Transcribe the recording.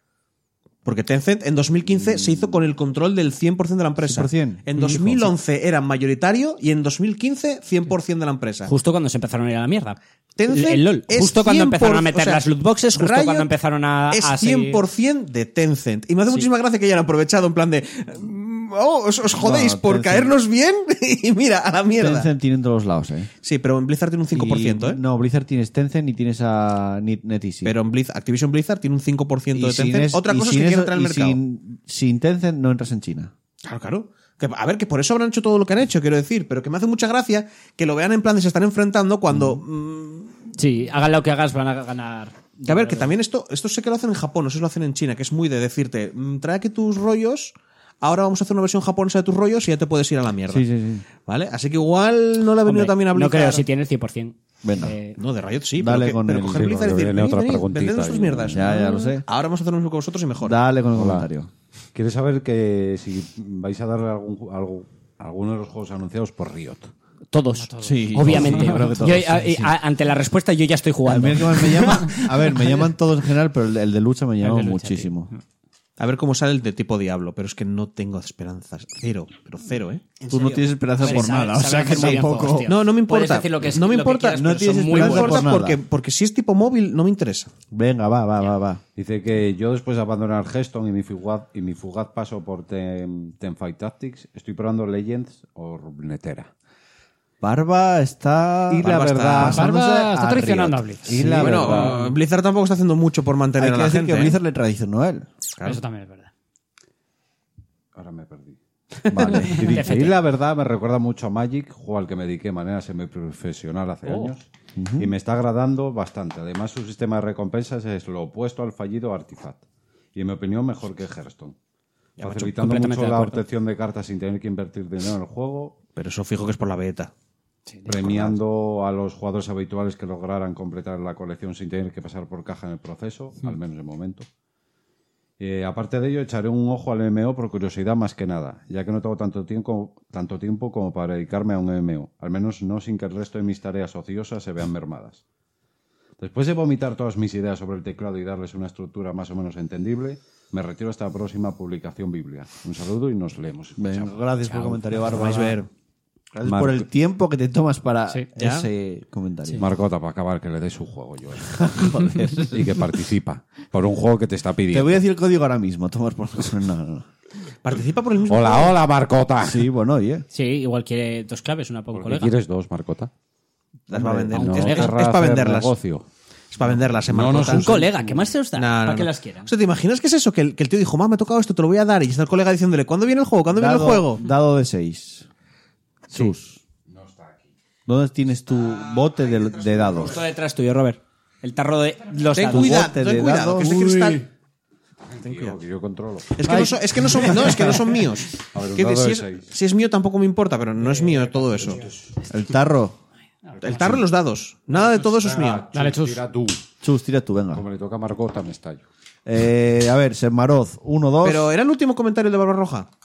Porque Tencent en 2015 se hizo con el control del 100% de la empresa. 100%. En 2011 era mayoritario y en 2015 100% de la empresa. Justo cuando se empezaron a ir a la mierda. Tencent el LOL. es Justo cuando 100%, empezaron a meter o sea, las loot boxes, justo Riot cuando empezaron a. Es a seguir- 100% de Tencent. Y me hace muchísima gracia que hayan aprovechado en plan de. mm, Oh, os, os jodéis No, por Tencent- caernos bien y mira, a la mierda. Tencent tiene en todos los lados, ¿eh? Sí, pero en Blizzard tiene un 5%, Y- ¿eh? No, Blizzard tienes Tencent y tienes a Net- NetEasy. Pero en Blizz- Activision Blizzard tiene un 5% Y de sin Tencent. es- Otra y cosa es sin que quiera eso- entrar al y mercado. Sin, sin Tencent no entras en China. Claro, claro. Que, a ver, que por eso habrán hecho todo lo que han hecho, quiero decir. Pero que me hace mucha gracia que lo vean en plan de se están enfrentando cuando. mm, Sí, hagan lo que hagas, van a ganar. que a ver, que también esto, esto sé que lo hacen en Japón, no sé si lo hacen en China, que es muy de decirte, mm, trae aquí tus rollos, ahora vamos a hacer una versión japonesa de tus rollos y ya te puedes ir a la mierda. Sí, sí, sí. ¿Vale? Así que igual no le ha venido Hombre, también a no Blizzard. creo, si tiene el 100%. Venga. Eh, No, de Riot sí, Dale pero, que- con pero el- coger sí, Blizzard y porque decir, viene venid, otra venid, preguntita vended nuestras y- mierdas. Mm, Ya, ya lo sé. Ahora vamos a hacerlo mismo con vosotros y mejor. Dale con el Hola. comentario. ¿Quieres saber que si vais a darle algún, ju- algo- alguno de los juegos anunciados por Riot? Todos. Sí, Obviamente. yo creo que todos, Yo, sí, a- sí. a- ante la respuesta yo ya estoy A jugando. mí el que más me llama. A ver, me llaman todos en general, pero el de, el de lucha me llama de lucha, muchísimo. A ver cómo sale el de tipo Diablo, pero es que no tengo esperanzas. Cero, pero cero, ¿eh? Tú no tienes esperanza Hombre, por sabe- nada, o sabe sea que hacer muy bien juegos, tampoco. tío. No, no Puedes me importa. decir lo que es- no me lo que importa. quieras, No pero tienes son muy No esperanza buenos. importa por nada. porque, porque si es tipo móvil no me interesa. Venga, va, va, va, va. Dice que yo después de abandonar Hearthstone y mi fugaz, y mi fugaz paso por Ten, Ten Fight Tactics, estoy probando Legends o Runetera. Barba está. Y la Barba está- verdad. Barba pasándose está a traicionando Riot. a Blitz. Y Sí, la bueno, verdad. eh, Blizzard tampoco está haciendo mucho por mantener Hay a que la decir gente. que ¿eh? Blizzard le traicionó a él. Eso también es verdad. Ahora me perdí. Vale. Y dice, y la verdad me recuerda mucho a Magic, juego al que me dediqué de manera semiprofesional hace Oh. años. Y me está agradando bastante. Además, su sistema de recompensas es lo opuesto al fallido Artifact. Y en mi opinión, mejor que Hearthstone. Facilitando completamente mucho de la acuerdo. obtención de cartas sin tener que invertir dinero en el juego, Pero eso fijo que es por la beta. premiando a los jugadores habituales que lograran completar la colección sin tener que pasar por caja en el proceso, al menos de momento. Eh, aparte de ello, echaré un ojo al MMO por curiosidad más que nada, ya que no tengo tanto tiempo, tanto tiempo como para dedicarme a un MMO, al menos no sin que el resto de mis tareas ociosas se vean mermadas. Después de vomitar todas mis ideas sobre el teclado y darles una estructura más o menos entendible, me retiro hasta la próxima publicación biblia. Un saludo y nos leemos. Venga, gracias por el comentario, Barba. Vais a ver. Gracias Marco. por el tiempo que te tomas para Sí. Ya. ese comentario. Marcota, para acabar, que le dé su juego, yo. y que participa por un juego que te está Te pidiendo. voy a decir el código ahora mismo. Tomas por no, no, no. Participa por el mismo. Hola, hola, Marcota. Sí, bueno, oye. Sí, igual quiere dos claves, una para un ¿Por qué colega. quieres dos, Marcota? Las va a vender. No es, es- es querrás para hacer venderlas. negocio. Es para venderlas, en No nos Marcota. Un colega, ¿qué más se os da? No, no, ¿Para no. qué las quieran? O sea, ¿te imaginas qué es eso? Que el, que el tío dijo, mamá, me ha tocado esto, te lo voy a dar. Y está el colega diciéndole, ¿cuándo viene el juego? ¿Cuándo viene el juego? Dado de 6. Sus. ¿Dónde tienes tu Ah, bote de, de dados? Justo detrás tuyo, Robert. El tarro de los Ten dados. cuidado, bote ten de cuidado, que dados. este cristal... Tío, que yo controlo. Es que, no son, es, que no son, no, es que no son míos. A ver, un Que dado si, de es, seis. si es mío tampoco me importa, pero no es mío todo eso. El tarro. El tarro y los dados. Nada de todo eso es mío. Dale, Chus. Tira tú. Chus, tira tú, venga. Como le toca a Marcota, me estallo. Eh, a ver, Semaroz, 1, 2. Pero era el último comentario de Barba Roja.